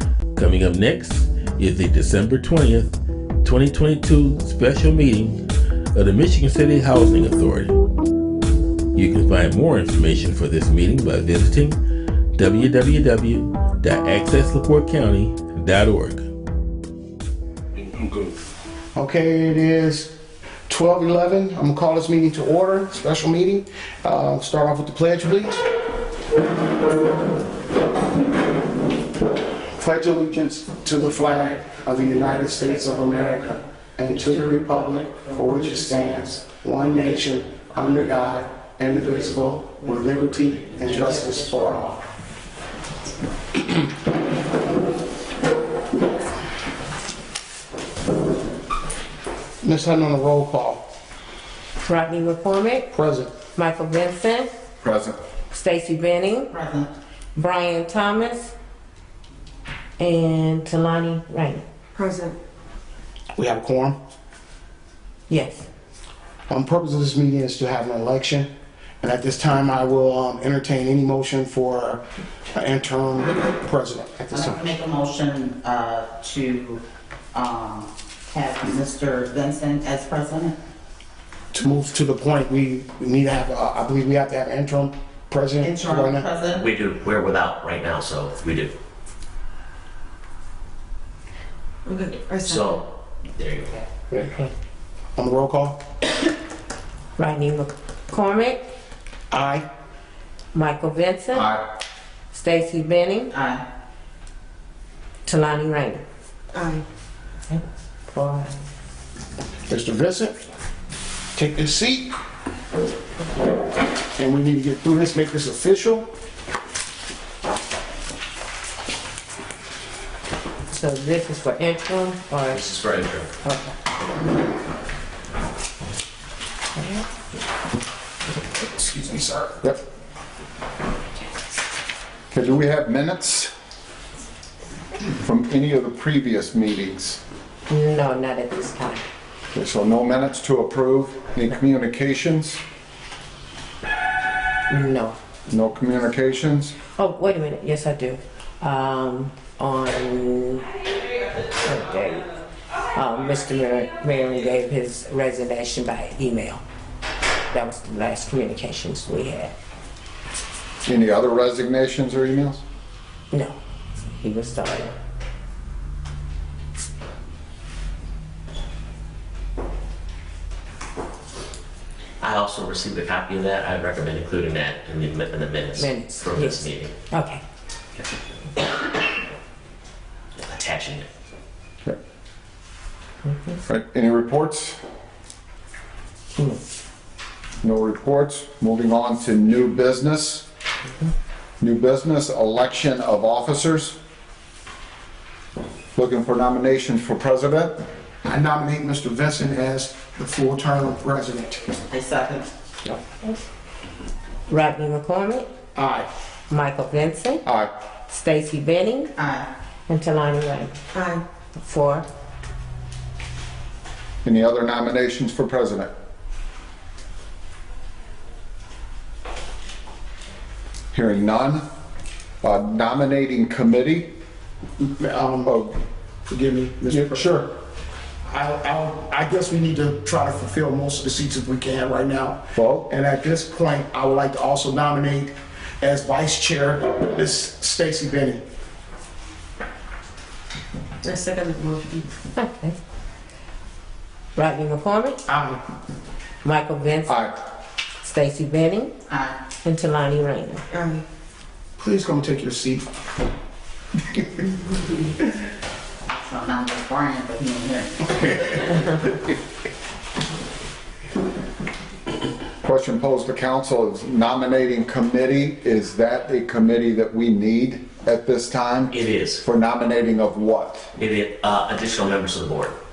Coming up next is the December 20th, 2022 special meeting of the Michigan City Housing Authority. You can find more information for this meeting by visiting www.accesslaportecounty.org. I'm good. Okay, it is 12:11. I'm gonna call this meeting to order, special meeting. Uh, Start off with the pledge, please. Pledge allegiance to the flag of the United States of America and to the republic for which it stands, one nation, under God, indivisible, with liberty and justice for all. Ms. Hutton on the roll call. Rodney McCormick, Present. Michael Vincent, Present. Stacy Benning, Brian Thomas, and Talani Rain. Present. We have a quorum. Yes. Um, purpose of this meeting is to have an election, and at this time, I will um, entertain any motion for an interim president at I'd this like to time. make a motion uh, to um, have Mr. Vincent as president. To move to the point, we we need to have, uh, I believe we have to have an interim president. right Interim now. president. We do. We're without right now, so we do. Okay. So there you go. On the roll call? Rodney McCormick, Aye. Michael Vincent, Stacy Benning, Aye. Talani Rain. Aye. Four. Mr. Vincent, take this seat. And we need to get through this, make this official. So this is for interim or? This is for intro. Excuse me, sir. Yep. Okay, do we have minutes from any of the previous meetings? No, not at this time. Okay, so no minutes to approve. Any communications? No. No communications? Oh, wait a minute. Yes, I do. Um, on what day? Uh, Mr. Mar- Marion gave his resignation by email. That was the last communications we had. Any other resignations or emails? No, he was started. I also received a copy of that. I recommend including that in the, in the minutes, Minutes, from this yes. meeting. Okay. Attaching it. Okay. Right, any reports? Hmm. No reports. Moving on to new business. New business, election of officers. Looking for nominations for president. I nominate Mr. Vincent as the full term president. I second. Rodney McCormick, Aye. Michael Vincent, Aye. Stacy Benning, Aye. and Talani Ray. Aye. Four. Any other nominations for president? Hearing none. Uh, Nominating committee, Um, oh, forgive me, Mr. yeah, President. sure. I, I, I guess we need to try to fulfill most of the seats if we can right now. Well- And at this point, I would like to also nominate as vice chair, Ms. Stacy Benny. I second the motion. Okay. Rodney McCormick, Aye. Michael Vincent, Aye. Stacy Benning, Aye. and Talani Rain. Aye. Please come take your seat. So now it's Brian, but he ain't here. Question posed to council is nominating committee, is that a committee that we need at this time? It is. For nominating of what? It is uh, additional members of the board.